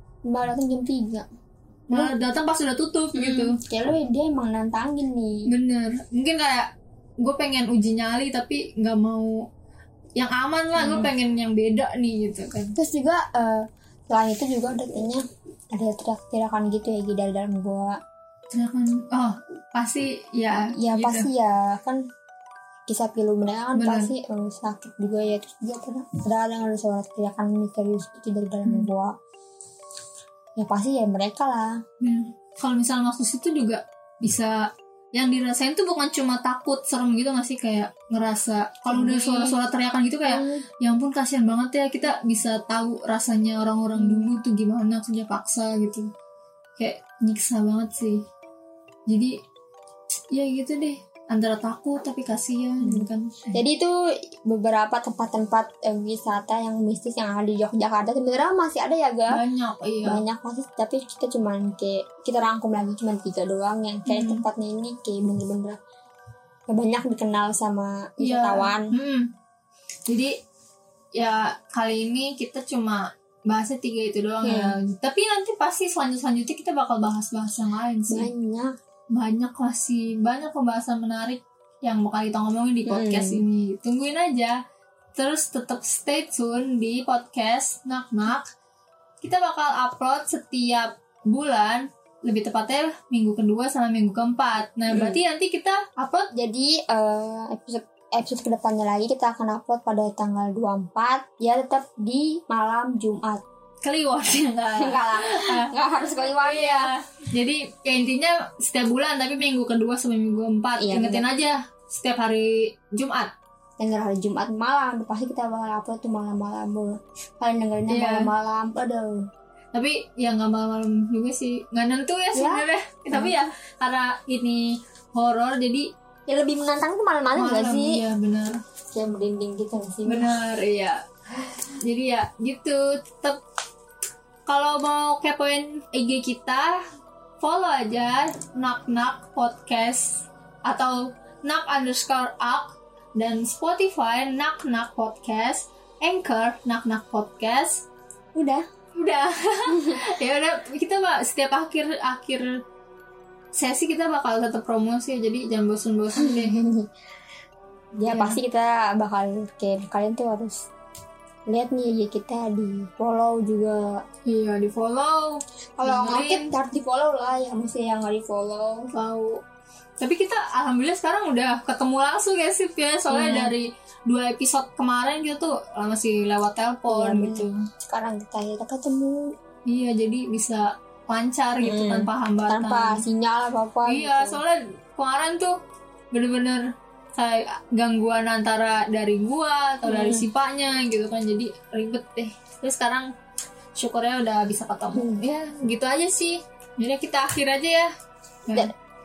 mbak datang jam 3 malah datang pas udah tutup gitu. kayak lu dia emang nantangin nih. Bener. Mungkin kayak gue pengen uji nyali tapi nggak mau yang aman lah. Gue pengen yang beda nih gitu kan. Terus juga eh, selain itu juga ada kayaknya ada teriak-teriakan gitu ya dari dalam gua. Silakan. oh pasti ya ya gitu. pasti ya. Kan kisah pilu mereka kan Bener. pasti eh, sakit juga ya. Terus juga pernah ada yang ada suara teriakan misterius gitu dari dalam Hmm. gua ya pasti ya mereka lah. Bener. kalau misalnya masuk situ juga bisa yang dirasain tuh bukan cuma takut serem gitu nggak sih? Kayak ngerasa kalau udah Sedih. suara-suara teriakan gitu kayak ya ampun kasihan banget ya kita bisa tahu rasanya orang-orang dulu tuh gimana kerja paksa gitu. Kayak nyiksa banget sih. Jadi ya gitu deh antara takut tapi kasihan gitu kan jadi itu beberapa tempat-tempat eh, wisata yang mistis yang ada di Yogyakarta sebenarnya masih ada ya ga banyak iya banyak masih tapi kita cuman kayak kita rangkum lagi cuman tiga doang yang kayak Hmm. tempatnya ini kayak bener-bener ya banyak dikenal sama Iya. wisatawan Hmm. Jadi ya kali ini kita cuma bahasnya tiga itu doang ya. Tapi nanti pasti selanjut selanjutnya kita bakal bahas-bahas yang lain sih. banyak Banyak lah sih, banyak pembahasan menarik yang bakal kita ngomongin di podcast Hmm. ini. Tungguin aja. Terus tetap stay tune di podcast Nak Nak. Kita bakal upload setiap bulan, lebih tepatnya minggu kedua sama minggu keempat. Nah, Hmm. berarti nanti kita upload jadi eh, episode episode ke depannya lagi kita akan upload pada tanggal 24 ya tetap di malam Jumat kliwon ya enggak? enggak lah enggak harus keliwat Iya. Jadi ya intinya setiap bulan tapi minggu kedua sampai minggu keempat Iya, ingetin aja setiap hari Jumat. denger hari Jumat malam pasti kita bakal upload tuh malam-malam Bu. kalian dengerinnya Iya. malam-malam aduh Tapi ya nggak malam-malam juga sih. Nggak nentu ya sebenarnya. Tapi ya karena ini horor jadi ya lebih menantang tuh malam-malam malam. gak sih Iya benar. kayak merinding gitu sih Benar iya. Jadi ya gitu tetap kalau mau kepoin IG kita follow aja nak nak podcast atau nak underscore ak dan Spotify nak nak podcast Anchor nak nak podcast. Udah. Udah. Ya udah kita mbak setiap akhir akhir sesi kita bakal tetap promosi jadi jangan bosan-bosan deh. Ya Iya. pasti kita bakal kayak kalian tuh harus lihat nih ya kita di follow juga. Iya di follow. Kalau ngakit harus di follow lah ya mesti yang nggak di follow. Tahu. Tapi kita alhamdulillah sekarang udah ketemu langsung ya sih ya. Soalnya Iya. dari dua episode kemarin kita tuh masih lewat telepon Iya, gitu. sekarang kita ya ketemu. Iya jadi bisa lancar gitu Hmm. tanpa hambatan. Tanpa sinyal apa apa iya soalnya kemarin tuh bener-bener kayak gangguan antara dari gua atau dari Hmm. sipanya gitu kan jadi ribet deh terus sekarang syukurnya udah bisa ketemu Hmm. ya gitu aja sih jadi kita akhir aja ya Da-